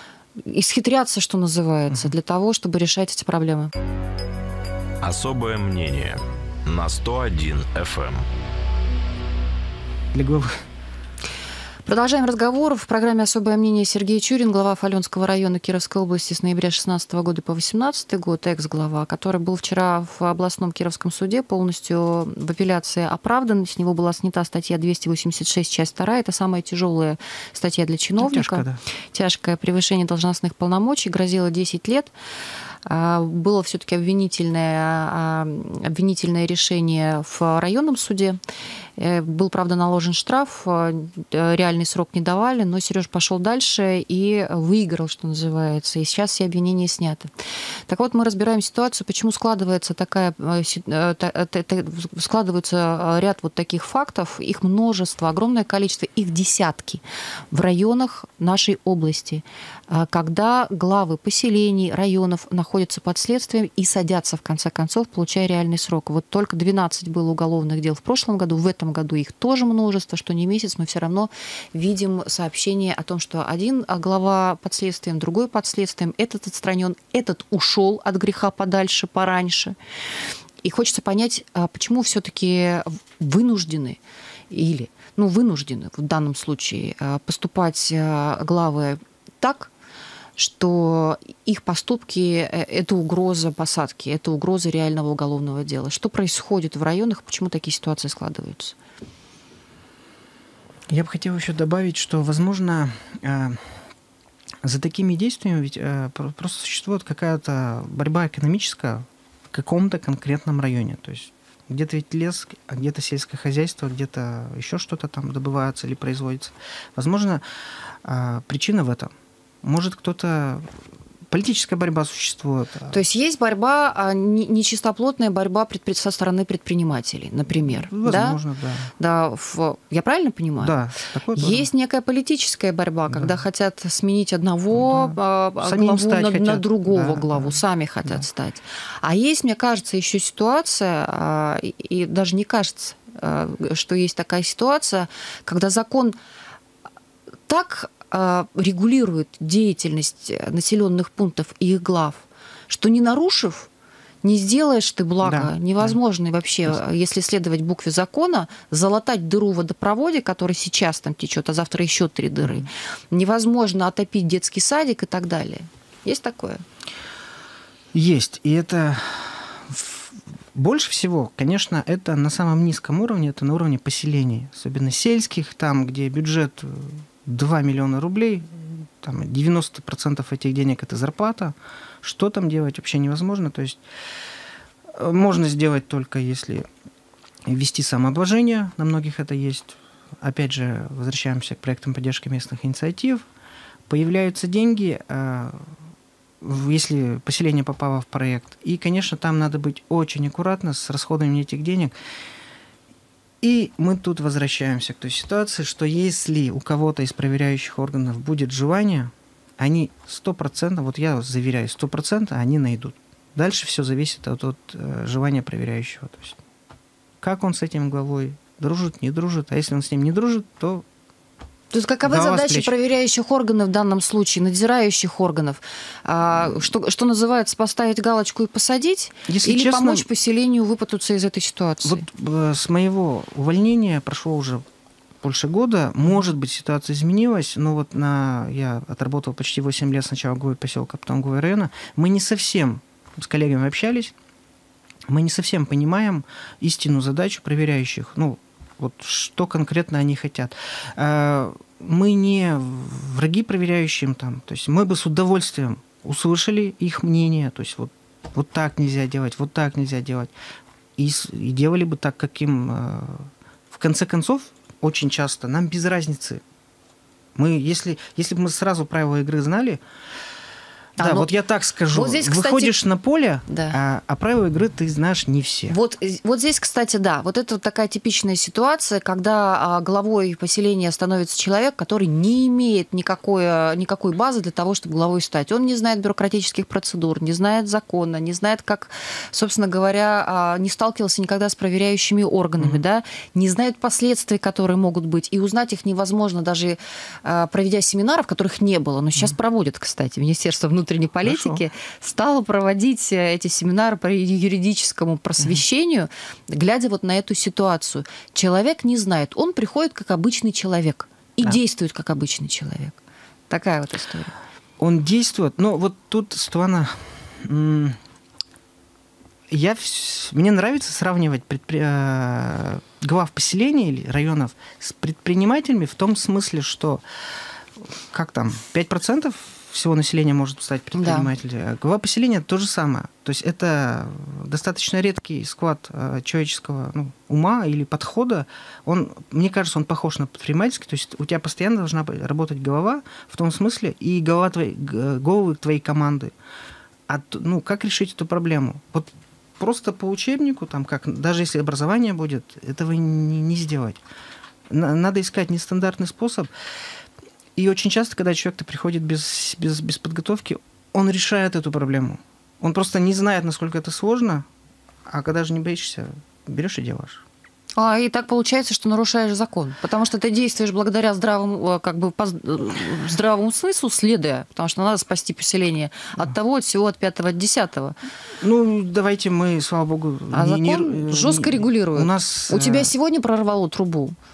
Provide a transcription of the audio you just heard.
исхитряться, что называется, для того, чтобы решать эти проблемы. Особое мнение на 101 FM. Для главы Продолжаем разговор. В программе «Особое мнение» Сергей Чурин, глава Фаленского района Кировской области с ноября 2016 года по 2018 год, экс-глава, который был вчера в областном Кировском суде полностью в апелляции оправдан. С него была снята статья 286, часть 2. Это самая тяжелая статья для чиновника. Тяжкое, да. Тяжкое превышение должностных полномочий, грозило 10 лет. А, было все-таки обвинительное, а, обвинительное решение в районном суде. Э, был, правда, наложен штраф, э, реальный срок не давали, но Сереж пошел дальше и выиграл, что называется. И сейчас все обвинения сняты. Так вот, мы разбираем ситуацию, почему складывается такая, э, складывается ряд вот таких фактов, их множество, огромное количество, их десятки в районах нашей области, когда главы поселений, районов находятся под следствием и садятся, в конце концов, получая реальный срок. Вот только 12 было уголовных дел в прошлом году, в этом году их тоже множество, что не месяц мы все равно видим сообщение о том, что один глава под следствием, другой под следствием, этот отстранен, этот ушел от греха подальше, пораньше. И хочется понять, а почему все-таки вынуждены или ну, вынуждены в данном случае а, поступать а, главы так, что их поступки э, – это угроза посадки, это угроза реального уголовного дела. Что происходит в районах, почему такие ситуации складываются? Я бы хотел еще добавить, что, возможно, э, за такими действиями ведь э, просто существует какая-то борьба экономическая в каком-то конкретном районе. То есть где-то ведь лес, а где-то сельское хозяйство, где-то еще что-то там добывается или производится. Возможно, причина в этом – может, кто-то политическая борьба существует. То есть есть борьба, а нечистоплотная борьба со стороны предпринимателей, например. Возможно, да. Да, да в, я правильно понимаю? Да. Такое есть тоже. некая политическая борьба, да. когда хотят сменить одного да. А, главу на, хотят. на другого да, главу, да. сами хотят да. стать. А есть, мне кажется, еще ситуация, а, и даже не кажется, что есть такая ситуация, когда закон так а, регулирует деятельность населенных пунктов и их глав, что не нарушив, не сделаешь ты благо. Да, Невозможно да. вообще, Просто. если следовать букве закона, залатать дыру в водопроводе, который сейчас там течет, а завтра еще три дыры. Mm. Невозможно отопить детский садик и так далее. Есть такое? Есть. И это больше всего, конечно, это на самом низком уровне, это на уровне поселений, особенно сельских, там, где бюджет 2 миллиона рублей, там 90% этих денег это зарплата. Что там делать вообще невозможно. То есть э, можно сделать только если ввести самообложение, на многих это есть. Опять же, возвращаемся к проектам поддержки местных инициатив. Появляются деньги, э, если поселение попало в проект. И, конечно, там надо быть очень аккуратно с расходами этих денег. И мы тут возвращаемся к той ситуации, что если у кого-то из проверяющих органов будет желание, они 100%, вот я заверяю, 100% они найдут. Дальше все зависит от, от э, желания проверяющего. То есть, как он с этим главой дружит, не дружит. А если он с ним не дружит, то то есть какова задача встреч. проверяющих органов в данном случае, надзирающих органов? А, что, что называется, поставить галочку и посадить? Если или честно, помочь поселению выпутаться из этой ситуации? Вот э, с моего увольнения прошло уже больше года. Может быть, ситуация изменилась, но вот на, я отработал почти 8 лет сначала в поселка, потом в района. Мы не совсем с коллегами общались, мы не совсем понимаем истину задачу проверяющих. Ну, вот что конкретно они хотят. Э, мы не враги проверяющим там. То есть мы бы с удовольствием услышали их мнение. То есть вот, вот так нельзя делать, вот так нельзя делать. И, и делали бы так, как им... Э, в конце концов, очень часто нам без разницы. Мы, если, если бы мы сразу правила игры знали, да, ну, вот я так скажу. Вот здесь, кстати, Выходишь на поле, да. а, а правила игры ты знаешь не все. Вот, вот здесь, кстати, да, вот это вот такая типичная ситуация, когда а, главой поселения становится человек, который не имеет никакой, никакой базы для того, чтобы главой стать. Он не знает бюрократических процедур, не знает закона, не знает, как, собственно говоря, а, не сталкивался никогда с проверяющими органами, mm-hmm. да, не знает последствий, которые могут быть, и узнать их невозможно даже а, проведя семинаров, которых не было, но сейчас mm-hmm. проводят, кстати, Министерство внутренних внутренней политики, Хорошо. стала проводить э, эти семинары по юридическому просвещению, угу. глядя вот на эту ситуацию. Человек не знает, он приходит как обычный человек и Да. действует как обычный человек. Такая вот история. Он действует, но вот тут, Светлана, м, я, мне нравится сравнивать предпри- э, глав поселений или районов с предпринимателями в том смысле, что как там, 5% всего населения может стать предпринимателем. А Глава поселения то же самое. То есть это достаточно редкий склад э, человеческого ну, ума или подхода. Он, мне кажется, он похож на предпринимательский. То есть у тебя постоянно должна работать голова в том смысле и голова твоей, головы твоей команды. А, ну, как решить эту проблему? Вот просто по учебнику, там, как, даже если образование будет, этого не, не сделать. На- Надо искать нестандартный способ. И очень часто, когда человек-то приходит без, без, без подготовки, он решает эту проблему. Он просто не знает, насколько это сложно, а когда же не боишься, берешь и делаешь. А, и так получается, что нарушаешь закон, потому что ты действуешь благодаря здравому, э, как бы, по э, здравому смыслу, следуя, потому что надо спасти поселение от того, от всего, от пятого, от десятого. Ну, давайте мы, слава богу, А не- не- закон э, жестко не- регулирует. У нас У тебя э, сегодня прорвало трубу,